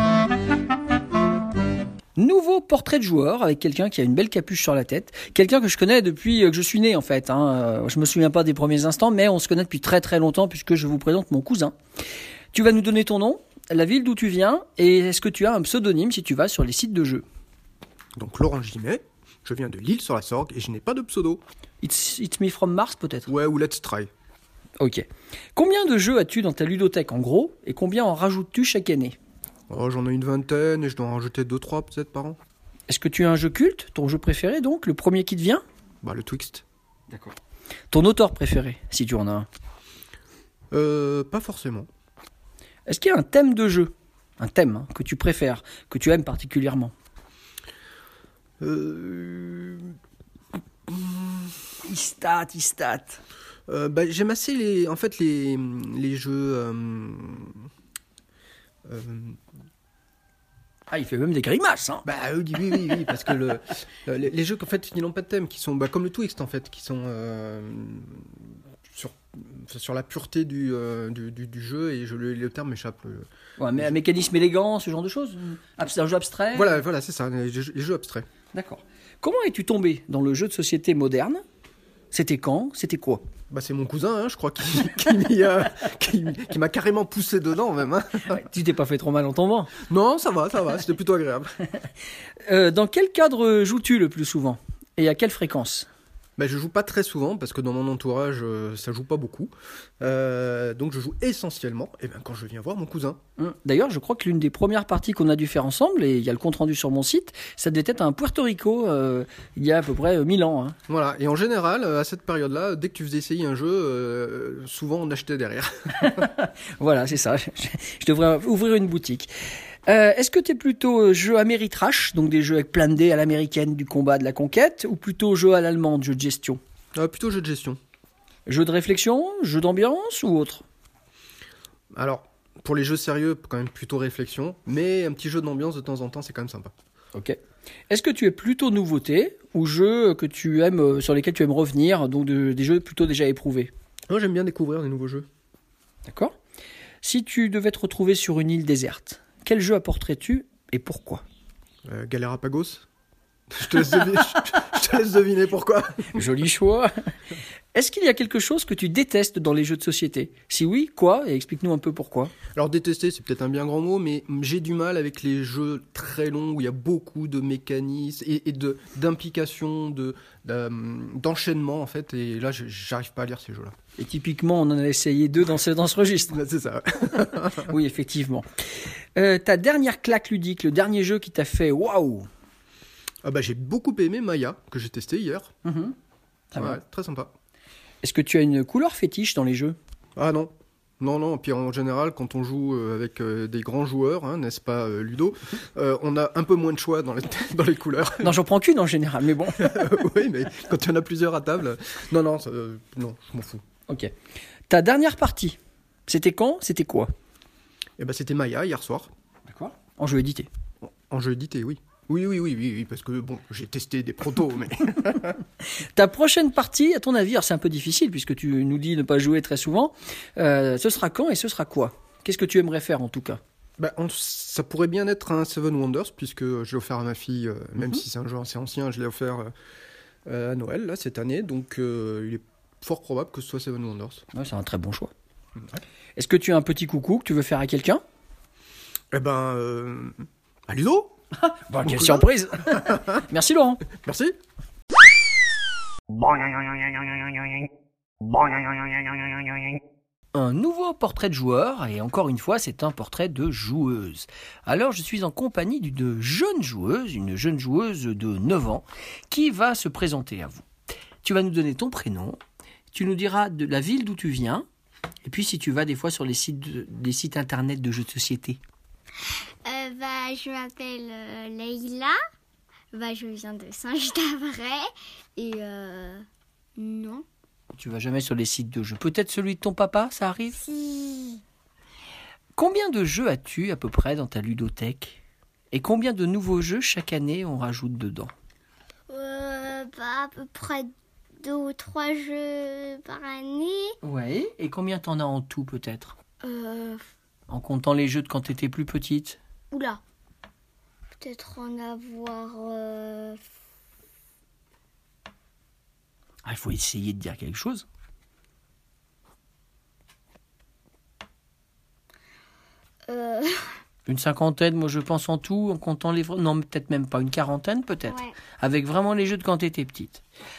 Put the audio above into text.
Nouveau portrait de joueur avec quelqu'un qui a une belle capuche sur la tête, quelqu'un que je connais depuis euh, que je suis né en fait. Hein. Euh, Je me souviens pas des premiers instants, mais on se connaît depuis très très longtemps puisque je vous présente mon cousin. Tu vas nous donner ton nom, la ville d'où tu viens et est-ce que tu as un pseudonyme si tu vas sur les sites de jeux. Donc Laurent Gimet, je viens de Lille sur la Sorgue et je n'ai pas de pseudo. It's, it's me from Mars peut-être. Ouais, ou Let's Try. Ok. Combien de jeux as-tu dans ta ludothèque en gros et combien en rajoutes-tu chaque année Oh, j'en ai une vingtaine et je dois en jeter deux, trois peut-être par an. Est-ce que tu as un jeu culte, ton jeu préféré donc, le premier qui te vient Bah, le Twixt. Ton auteur préféré, si tu en as un. Euh, pas forcément. Est-ce qu'il y a un thème de jeu Un thème hein, que tu préfères, que tu aimes particulièrement Euh, Istat, Istat. euh, bah, j'aime assez les, en fait, les, les jeux. euh, euh, Ah, il fait même des grimaces, hein bah oui, oui, oui, oui, parce que le, euh, les, les jeux qu'en fait ils n'ont pas de thème, qui sont bah, comme le Twixt en fait, qui sont euh, sur, sur la pureté du, euh, du, du- du jeu et je, le, le terme m'échappe. euh, le- Ouais, mais un mécanisme élégant, ce genre de choses Abs- Un jeu abstrait Voilà, voilà, c'est ça, les jeux, les jeux abstraits. D'accord. Comment es-tu tombé dans le jeu de société moderne C'était quand C'était quoi Bah, c'est mon cousin, hein, je crois, qui, qui m'y a- qui- qui m'a carrément poussé dedans même. hein. Tu t'es pas fait trop mal en tombant. Non, ça va, ça va, c'était plutôt agréable. Euh, dans quel cadre joues-tu le plus souvent Et à quelle fréquence Bah, je joue pas très souvent parce que dans mon entourage, euh, ça joue pas beaucoup. Euh, donc je joue essentiellement eh ben, quand je viens voir mon cousin. Hum. D'ailleurs, je crois que l'une des premières parties qu'on a dû faire ensemble, et il y a le compte-rendu sur mon site, ça devait être un Puerto Rico euh, il y a à peu près euh, 1000 ans. hein. Voilà, et en général, euh, à cette période-là, dès que tu faisais essayer un jeu, euh, souvent on achetait derrière. Voilà, c'est ça. Je, je devrais ouvrir une boutique. Euh, Est-ce que tu es plutôt euh, jeu Ameritrash, donc des jeux avec plein de dés à l'américaine, du combat, de la conquête, ou plutôt jeu à l'allemande, jeu de gestion Euh, plutôt jeu de gestion. Jeu de réflexion, jeu d'ambiance ou autre Alors, pour les jeux sérieux, quand même plutôt réflexion, mais un petit jeu d'ambiance de temps en temps, c'est quand même sympa. Ok. Est-ce que tu es plutôt nouveauté ou jeu que tu aimes, euh, sur lesquels tu aimes revenir, donc de- des jeux plutôt déjà éprouvés Moi j'aime bien découvrir des nouveaux jeux. D'accord Si tu devais te retrouver sur une île déserte, quel jeu apporterais-tu et pourquoi Euh, Galerapagos je te, laisse deviner, je te laisse deviner pourquoi. Joli choix. Est-ce qu'il y a quelque chose que tu détestes dans les jeux de société Si oui, quoi Et explique-nous un peu pourquoi. Alors détester, c'est peut-être un bien grand mot, mais j'ai du mal avec les jeux très longs où il y a beaucoup de mécanismes et, et de d'implications, de d'am- d'enchaînement en fait. Et là, je- j'arrive pas à lire ces jeux-là. Et typiquement, on en a essayé deux dans ce, dans ce registre. Ouais, C'est ça. Oui, effectivement. Euh, ta dernière claque ludique, le dernier jeu qui t'a fait waouh Ah bah j'ai beaucoup aimé Maya que j'ai testé hier. Mhm. Très bien. Ah Ouais, très sympa. Est-ce que tu as une couleur fétiche dans les jeux Ah non. Non, non, puis en général, quand on joue euh, avec euh, des grands joueurs, hein, n'est-ce pas euh, Ludo, euh, on a un peu moins de choix dans les, dans les couleurs. Non, j'en prends qu'une en général, mais bon. oui, mais quand il y en a plusieurs à table, non, non, ça, euh, non, je m'en fous. Ok. Ta dernière partie, c'était quand C'était quoi Et ben c'était Maya hier soir, D'accord. En jeu édité. en jeu édité, oui. Oui, oui, oui, oui, oui, parce que bon, j'ai testé des protos, mais Ta prochaine partie, à ton avis, alors c'est un peu difficile puisque tu nous dis ne pas jouer très souvent, euh, ce sera quand et ce sera quoi Qu'est-ce que tu aimerais faire en tout cas bah, on- ça pourrait bien être un Seven Wonders, puisque je l'ai offert à ma fille, euh, même si c'est un jeu assez ancien, je l'ai offert euh, euh, à Noël, là, cette année, donc euh, il est fort probable que ce soit Seven Wonders. Ouais, C'est un très bon choix. Est-ce que tu as un petit coucou que tu veux faire à quelqu'un Eh ben, euh, à Ludo Bah, Quelle coucou. surprise Merci Laurent Merci Un nouveau portrait de joueur, et encore une fois, c'est un portrait de joueuse. Alors, je suis en compagnie d'une jeune joueuse, une jeune joueuse de 9 ans, qui va se présenter à vous. Tu vas nous donner ton prénom, tu nous diras de la ville d'où tu viens, et puis si tu vas des fois sur les sites, de- des sites internet de jeux de société. Euh, bah, je m'appelle euh, Leïla. Bah, je viens de Saint-Gidavray. Et euh, non. Tu vas jamais sur les sites de jeux. Peut-être celui de ton papa, ça arrive Si. Combien de jeux as-tu à peu près dans ta ludothèque Et combien de nouveaux jeux chaque année on rajoute dedans Euh, bah, à peu près deux ou trois jeux par année. Ouais. Et combien t'en as en tout peut-être Euh, En comptant les jeux de quand t'étais plus petite oula. Peut-être en avoir. euh, Ah, il faut essayer de dire quelque chose. euh, Une cinquantaine, moi je pense en tout, en comptant les... vrais- Non, peut-être même pas, une quarantaine peut-être. ouais. avec vraiment les jeux de quand t'étais petite.